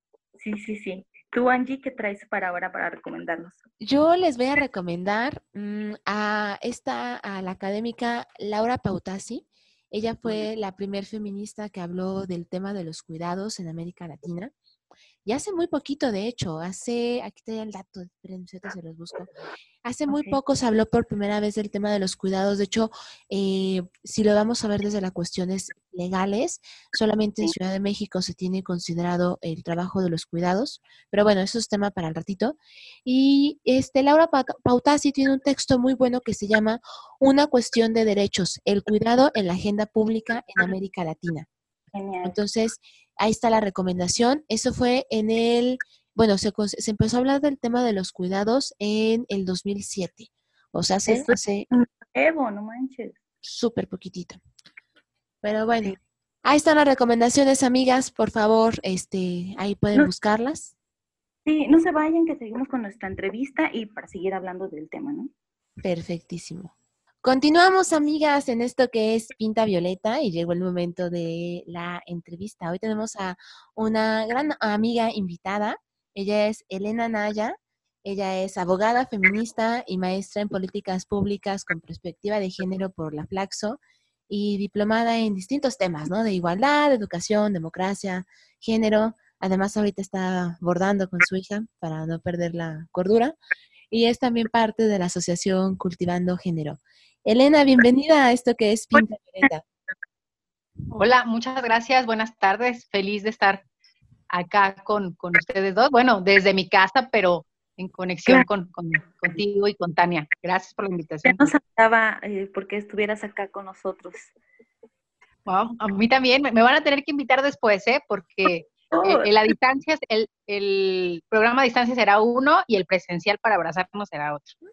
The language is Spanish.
Sí, sí, sí. Tú, Angie, ¿qué traes para ahora para recomendarnos? Yo les voy a recomendar mm, a esta, a la académica Laura Pautasi. Ella fue la primer feminista que habló del tema de los cuidados en América Latina. Y hace muy poquito, de hecho, hace, aquí te el dato, esperen, se los busco. Hace muy poco se habló por primera vez del tema de los cuidados. De hecho, eh, si lo vamos a ver desde las cuestiones legales, solamente en Ciudad de México se tiene considerado el trabajo de los cuidados. Pero bueno, eso es tema para el ratito. Y este, Laura Pautasi tiene un texto muy bueno que se llama Una cuestión de derechos, el cuidado en la agenda pública en América Latina. Entonces, ahí está la recomendación. Eso fue en el bueno, se, se, empezó a hablar del tema de los cuidados en el 2007. O sea, hace... hace Evo, no manches. Súper poquitito. Pero bueno, ahí están las recomendaciones, amigas. Por favor, este, ahí pueden buscarlas. Sí, no se vayan, que seguimos con nuestra entrevista y para seguir hablando del tema, ¿no? Perfectísimo. Continuamos, amigas, en esto que es Pinta Violeta y llegó el momento de la entrevista. Hoy tenemos a una gran amiga invitada. Ella es Elena Naya. Ella es abogada feminista y maestra en políticas públicas con perspectiva de género por la Flaxo y diplomada en distintos temas, ¿no? De igualdad, educación, democracia, género. Además, ahorita está bordando con su hija para no perder la cordura. Y es también parte de la asociación Cultivando Género. Elena, bienvenida a esto que es Pinta Violeta. Hola, muchas gracias. Buenas tardes. Feliz de estar acá con, ustedes dos. Bueno, desde mi casa, pero en conexión con, contigo y con Tania. Gracias por la invitación. Ya nos faltaba eh, porque estuvieras acá con nosotros. Wow, a mí también. Me, van a tener que invitar después, ¿eh? Porque eh, la distancia, el, el programa a distancia será uno y el presencial para abrazarnos será otro.